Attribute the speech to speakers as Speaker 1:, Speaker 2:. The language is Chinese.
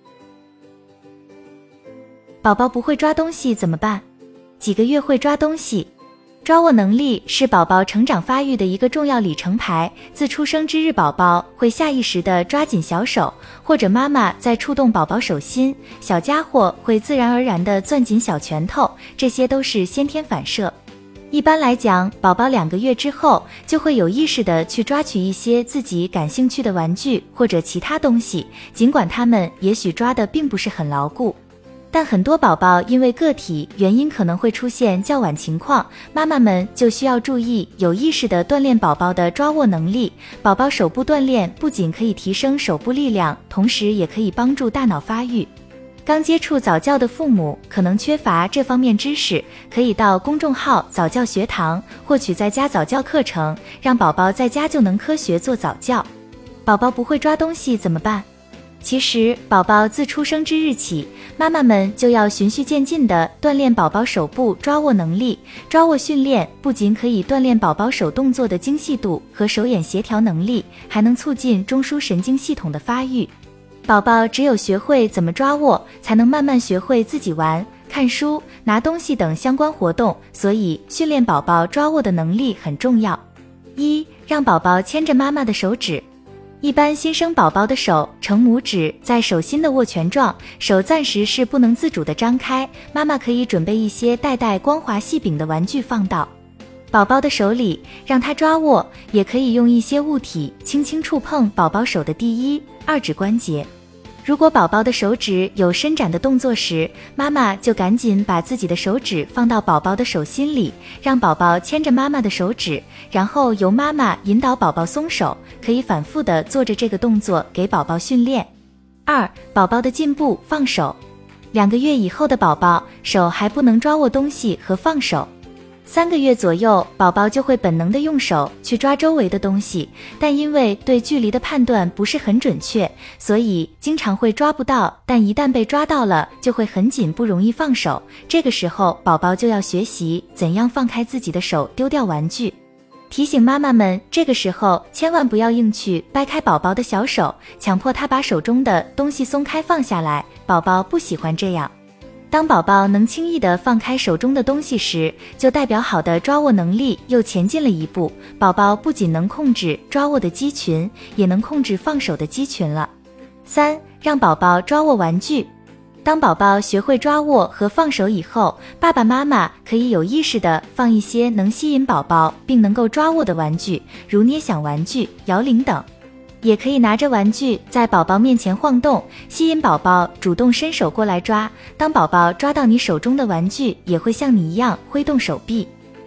Speaker 1: 宝宝不会抓东西怎么办？几个月会抓东西？抓握能力是宝宝成长发育的一个重要里程牌。自出生之日，宝宝会下意识地抓紧小手，或者妈妈在触动宝宝手心，小家伙会自然而然地攥紧小拳头，这些都是先天反射。一般来讲，宝宝两个月之后就会有意识地去抓取一些自己感兴趣的玩具或者其他东西，尽管他们也许抓的并不是很牢固。但很多宝宝因为个体原因可能会出现较晚情况，妈妈们就需要注意有意识的锻炼宝宝的抓握能力。宝宝手部锻炼不仅可以提升手部力量，同时也可以帮助大脑发育。刚接触早教的父母可能缺乏这方面知识，可以到公众号早教学堂获取在家早教课程，让宝宝在家就能科学做早教。宝宝不会抓东西怎么办？其实，宝宝自出生之日起，妈妈们就要循序渐进地锻炼宝宝手部抓握能力。抓握训练不仅可以锻炼宝宝手动作的精细度和手眼协调能力，还能促进中枢神经系统的发育。宝宝只有学会怎么抓握，才能慢慢学会自己玩、看书、拿东西等相关活动。所以，训练宝宝抓握的能力很重要。一，让宝宝牵着妈妈的手指。一般新生宝宝的手呈拇指在手心的握拳状，手暂时是不能自主的张开。妈妈可以准备一些带带光滑细柄的玩具放到宝宝的手里，让他抓握。也可以用一些物体轻轻触碰宝宝手的第一、二指关节。如果宝宝的手指有伸展的动作时，妈妈就赶紧把自己的手指放到宝宝的手心里，让宝宝牵着妈妈的手指，然后由妈妈引导宝宝松手，可以反复的做着这个动作给宝宝训练。二、宝宝的进步，放手。两个月以后的宝宝手还不能抓握东西和放手。三个月左右，宝宝就会本能的用手去抓周围的东西，但因为对距离的判断不是很准确，所以经常会抓不到。但一旦被抓到了，就会很紧，不容易放手。这个时候，宝宝就要学习怎样放开自己的手，丢掉玩具。提醒妈妈们，这个时候千万不要硬去掰开宝宝的小手，强迫他把手中的东西松开放下来。宝宝不喜欢这样。当宝宝能轻易地放开手中的东西时，就代表好的抓握能力又前进了一步。宝宝不仅能控制抓握的肌群，也能控制放手的肌群了。三，让宝宝抓握玩具。当宝宝学会抓握和放手以后，爸爸妈妈可以有意识地放一些能吸引宝宝并能够抓握的玩具，如捏响玩具、摇铃等。也可以拿着玩具在宝宝面前晃动，吸引宝宝主动伸手过来抓。当宝宝抓到你手中的玩具，也会像你一样挥动手臂。